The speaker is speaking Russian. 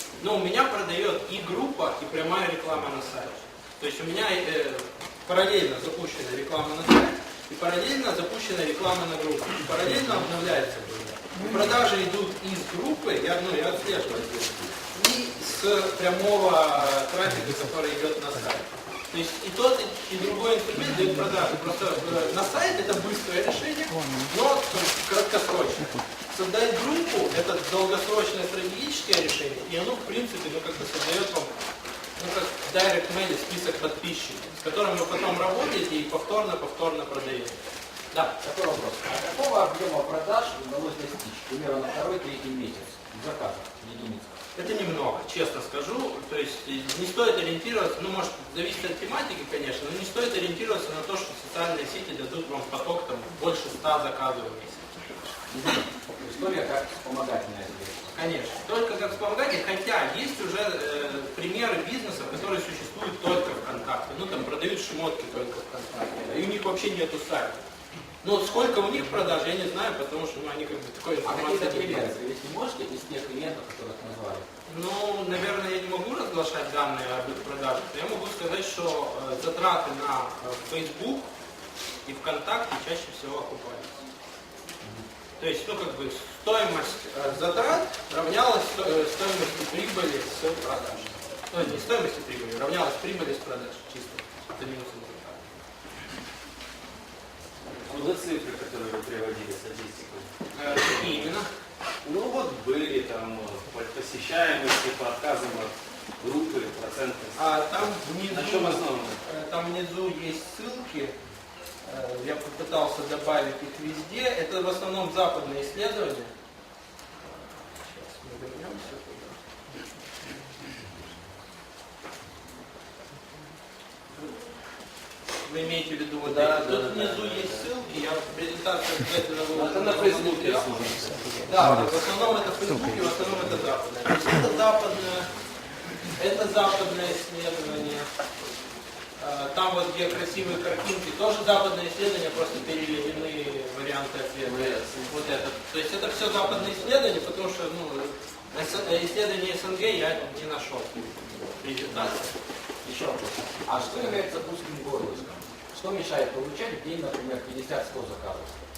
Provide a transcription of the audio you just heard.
Но у меня продает и группа, и прямая реклама на сайте. То есть у меня э, параллельно запущена реклама на сайт, и параллельно запущена реклама на группу. И параллельно обновляется группа. Продажи идут из группы, я, ну, я отслеживаю и с прямого трафика, который идет на сайт. То есть и тот, и другой инструмент дает продажи. Просто э, на сайт это быстрое решение, но краткосрочное. Создать группу это долгосрочное стратегическое решение, и оно в принципе ну, как бы создает вам ну, как Direct Mail список подписчиков, с которым вы потом работаете и повторно-повторно продаете. Да. Такой вопрос. Объема продаж удалось достичь, к примеру, на второй-третий месяц в заказах единиц? Это немного, честно скажу. То есть э, не стоит ориентироваться, ну может зависит от тематики, конечно, но не стоит ориентироваться на то, что социальные сети дадут вам поток там больше 100 заказов в месяц. История как вспомогательная. Конечно. Только как вспомогатель, хотя есть уже э, примеры бизнеса, которые существуют только ВКонтакте. Ну там продают шмотки только ВКонтакте, и у них вообще нету сайта. Но сколько у них продаж, я не знаю, потому что ну, они как бы такой А информации какие-то не примеры делятся. привести можете из тех клиентов, которых назвали? Ну, наверное, я не могу разглашать данные об их продажах, но я могу сказать, что э, затраты на э, Facebook и ВКонтакте чаще всего окупаются. То есть, ну, как бы стоимость э, затрат равнялась сто- э, стоимости прибыли с продаж. Ну, не стоимости прибыли, равнялась прибыли с продаж, чисто за минусом за цифры, которые вы приводили, статистику. Э, какие именно? Ну вот были там э, по посещаемости, по отказам от группы, проценты. А там внизу, На чем основано? э, там внизу есть ссылки. Я попытался добавить их везде. Это в основном западные исследования. Сейчас мы вернемся туда. Вы имеете в виду вот Да, да, Тут да, внизу да, есть да. Я презентацию обязательно Это на Фейсбуке. Да, в основном это Фейсбук, и в основном это западное. Это западное, это западное исследование. А, Там вот где красивые картинки, тоже западное исследование, просто переведены варианты ответа. Вот это. То есть это все западные исследования, потому что ну, С- исследование СНГ я не нашел презентации. Еще. А что является узким горлышком? Что мешает получать день, например, 50-100 заказов?